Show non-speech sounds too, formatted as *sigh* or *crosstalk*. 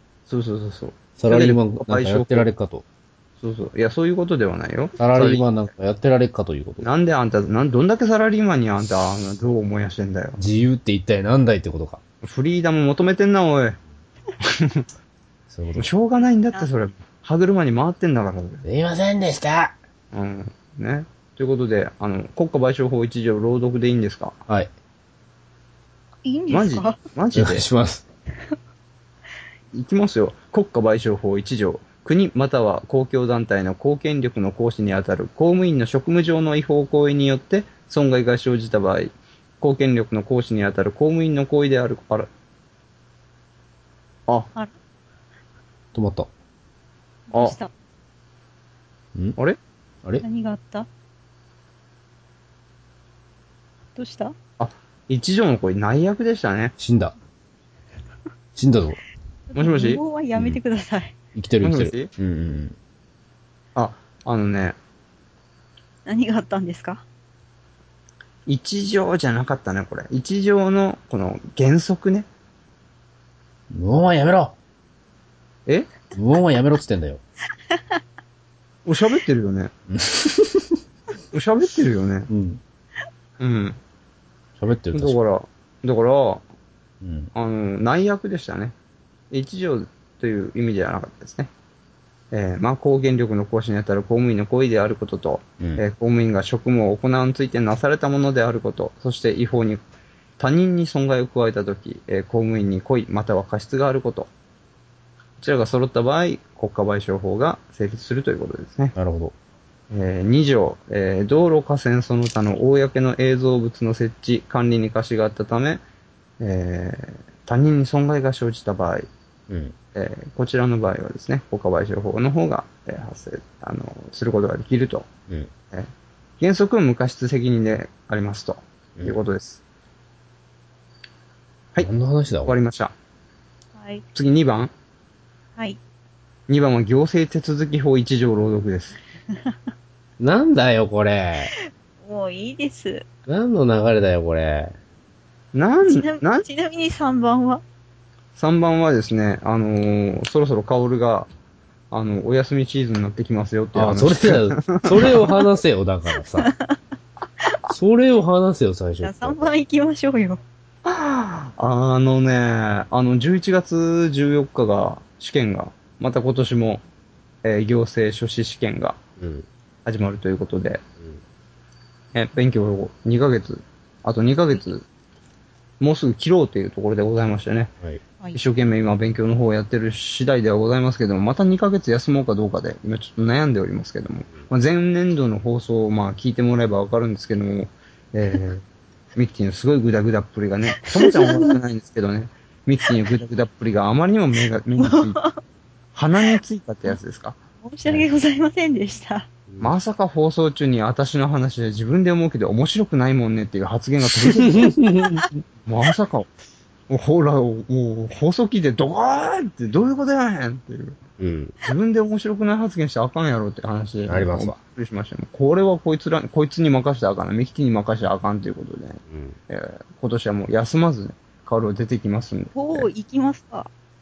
そうそうそうそう。サラリーマンだなんけどかやってられっかと。そうそう。いや、そういうことではないよ。サラリーマンなんかやってられっかということ。なんであんた、なん、どんだけサラリーマンにあんた、あのどう燃やしてんだよ。自由って一体何だいってことか。フリーダム求めてんな、おい。そういうこもうと。しょうがないんだって、それ。歯車に回ってんだから、それすいませんでした。うん。ね。ということで、あの、国家賠償法一条朗読でいいんですかはい。いいんマですジかマおジ願でいします。いきますよ。国家賠償法1条。国または公共団体の公権力の行使にあたる公務員の職務上の違法行為によって損害が生じた場合、公権力の行使にあたる公務員の行為である、あら、あ、あら、止まった。どうしたんあれあれ何があったどうした一条の声内役でしたね。死んだ。死んだぞ。もしもしもうはやめてください。生きてる生きてもる。うんうんあ、あのね、何があったんですか一条じゃなかったね、これ。一条の、この原則ね。うん。無音はやめろえ無音はやめろっつってんだよ。お喋ってるよね。お喋ってるよね。うん。うん。喋ってるだ確から、かだから、うん。あの、内役でしたね。一条という意味ではなかったですね。えーまあ、公権力の行使にあたる公務員の行為であることと、うんえー公務員が職務を行うについてなされたものであること、そして違法に、他人に損害を加えたとき、えー公務員に故意または過失があること、こちらが揃った場合、国家賠償法が成立するということですね。なるほど。えー2条、えー道路河川その他の公の映像物の設置、管理に瑕疵があったため、えー他人に損害が生じた場合、うん。えーこちらの場合はですね、国家賠償法の方が、えー発生、あの、することができると。うん。えー原則無過失責任でありますと、うんいうことです。はい何の話だ終わりました。はい。次2番。はい。 2番は行政手続き法1条朗読です。なんだよ、これ。もういいです。何の流れだよ、これ。なんちな、なんちなみに3番は3番はですね、あのーそろそろカオルが、あの、お休みシーズンになってきますよってあ、話それだよ。 *laughs* それを話せよ、だからさ。 *laughs* それを話せよ、最初じゃあ。3番行きましょうよ。あのね、あの、11月14日が、試験が、また今年も、えー行政書士試験がうん。うん始まるということで、えー勉強を2ヶ月、あと2ヶ月、もうすぐ切ろうというところでございましてね。はい。はい一。生懸命今勉強の方をやってる次第ではございますけども、また2ヶ月休もうかどうかで、今ちょっと悩んでおりますけども、まあ、前年度の放送をまあ聞いてもらえばわかるんですけども、えー、 *laughs* ミキティのすごいグダグダっぷりがね、ともちゃんは悪くないんですけどね、ミキティのグダグダっぷりがあまりにも目が、目についた。鼻についたってやつですか申し訳ございませんでした。まさか放送中に私の話で自分で思うけど面白くないもんねっていう発言が飛び出てきたまさか、ほら、もう、放送聞いてドカーンってどういうことやねんっていう。うん。自分で面白くない発言したらあかんやろって話で。ありますわびっくりしましたよ。これはこいつら、こいつに任したらあかんな。ミキティに任したらあかんということで、うん。えー今年はもう休まずね、カオルを出てきますんで。おー、行きますか。